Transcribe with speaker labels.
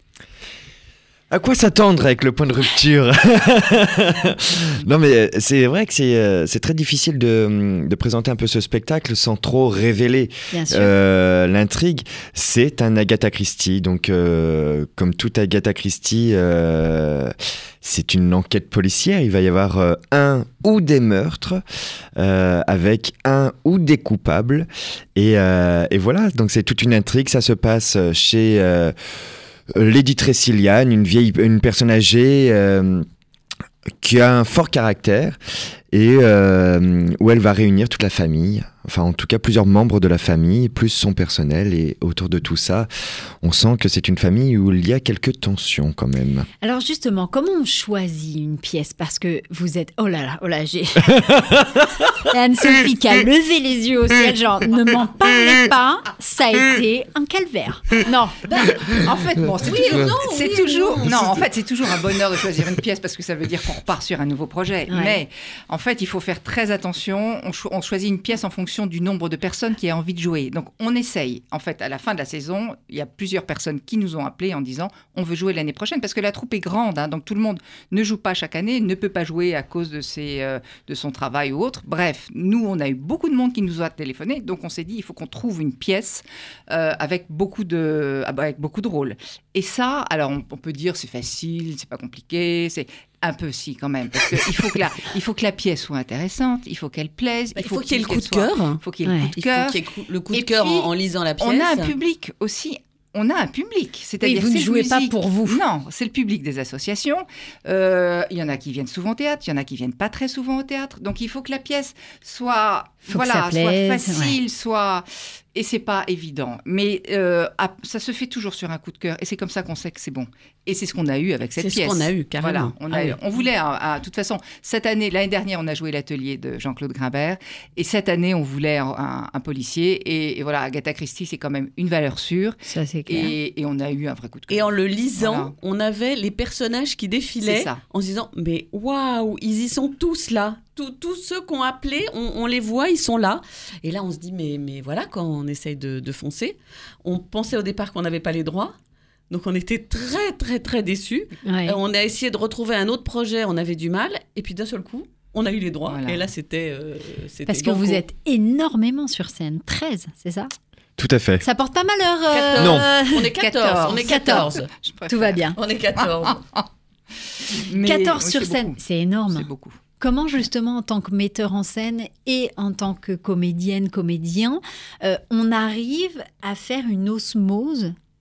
Speaker 1: À quoi s'attendre avec le point de rupture? Non mais euh, c'est vrai que c'est euh, très difficile de, de présenter un peu ce spectacle sans trop révéler euh, l'intrigue. C'est un Agatha Christie, donc euh, comme tout Agatha Christie, euh, c'est une enquête policière. Il va y avoir euh, un ou des meurtres euh, avec un ou des coupables et, euh, et voilà. Donc c'est toute une intrigue. Ça se passe chez Lady Tressiliane, une vieille, une personne âgée qui a un fort caractère et où elle va réunir toute la famille, enfin en tout cas plusieurs membres de la famille, plus son personnel et autour de tout ça, on sent que c'est une famille où il y a quelques tensions quand même.
Speaker 2: Alors justement, comment on choisit une pièce? Parce que vous êtes... Oh là là, oh là, j'ai... Anne-Sophie qui a levé les yeux au ciel, genre, ne m'en parlez pas, ça a été un calvaire. Non,
Speaker 3: En fait, bon, c'est
Speaker 4: Oui
Speaker 3: toujours,
Speaker 4: non,
Speaker 3: c'est
Speaker 4: oui
Speaker 3: toujours,
Speaker 4: non?
Speaker 3: non, en fait, c'est toujours un bonheur de choisir une pièce parce que ça veut dire qu'on repart sur un nouveau projet.
Speaker 2: Ouais.
Speaker 3: Mais en fait, il faut faire très attention. On, cho- on choisit une pièce en fonction du nombre de personnes qui a envie de jouer. Donc, on essaye. En fait, à la fin de la saison, il y a plusieurs personnes qui nous ont appelés en disant on veut jouer l'année prochaine parce que la troupe est grande. hein. donc, tout le monde ne joue pas chaque année, ne peut pas jouer à cause de, ses, euh, de son travail ou autre. Bref, nous, on a eu beaucoup de monde qui nous a téléphoné. Donc, on s'est dit il faut qu'on trouve une pièce euh, avec beaucoup de ah bah, avec beaucoup de rôles. Et ça, alors on, on peut dire c'est facile, c'est pas compliqué, c'est un peu si quand même parce que il faut que la il faut que la pièce soit intéressant, il faut qu'elle plaise,
Speaker 4: Bah, il faut qu'il y ait le coup de cœur.
Speaker 3: il faut qu'il y ait le coup de
Speaker 4: Il faut
Speaker 3: cœur.
Speaker 4: qu'il y ait cou- le coup de cœur en, en lisant la pièce.
Speaker 3: On a un public aussi. On a un public, c'est-à-dire
Speaker 2: vous ne jouez pas pour vous.
Speaker 3: Non, c'est le public des associations. Euh, Il y en a qui viennent souvent au théâtre, il y en a qui viennent pas très souvent au théâtre. Donc il faut que la pièce soit
Speaker 2: Faut
Speaker 3: voilà,
Speaker 2: plaise,
Speaker 3: soit facile, soit et c'est pas évident. Mais euh, ça se fait toujours sur un coup de cœur et c'est comme ça qu'on sait que c'est bon. Et c'est ce qu'on a eu avec cette
Speaker 4: C'est ce
Speaker 3: pièce.
Speaker 4: qu'on a eu, carrément.
Speaker 3: Voilà, on, a
Speaker 4: Ah
Speaker 3: eu-
Speaker 4: oui.
Speaker 3: on voulait, de toute façon, cette année, l'année dernière, on a joué l'atelier de Jean-Claude Grimbert, et cette année, on voulait un, un- un policier, et, et voilà, Agatha Christie, c'est quand même une valeur sûre,
Speaker 2: ça c'est clair.
Speaker 3: et, et on a eu un vrai coup de cœur.
Speaker 4: Et en le lisant,
Speaker 3: Voilà.
Speaker 4: on avait les personnages qui
Speaker 3: C'est
Speaker 4: défilaient
Speaker 3: ça.
Speaker 4: en se disant Mais waouh, ils y sont tous là. Tous, ceux qu'on a appelés, on, on les voit, ils sont là. Et là, on se dit Mais, mais voilà, quand on essaye de, de foncer, on pensait au départ qu'on n'avait pas les droits. Donc on était très, très, très déçus.
Speaker 2: Ouais.
Speaker 4: Euh, on a essayé de retrouver un autre projet, on avait du mal. Et puis d'un seul coup, on a eu les droits.
Speaker 3: Voilà.
Speaker 4: Et là, c'était. euh,
Speaker 2: Parce que vous êtes énormément sur scène. 13, c'est ça?
Speaker 1: Tout à fait.
Speaker 2: Ça porte pas malheur. euh,
Speaker 4: 14.
Speaker 1: Non.
Speaker 4: On est 14. On est 14.
Speaker 3: Je préfère.
Speaker 2: Tout va bien.
Speaker 4: On est 14.
Speaker 3: Mais
Speaker 2: 14
Speaker 3: oui,
Speaker 2: sur scène, c'est énorme.
Speaker 3: C'est beaucoup.
Speaker 2: Comment justement en tant que metteur en scène et en tant que comédienne, comédien, euh, on arrive à faire une osmose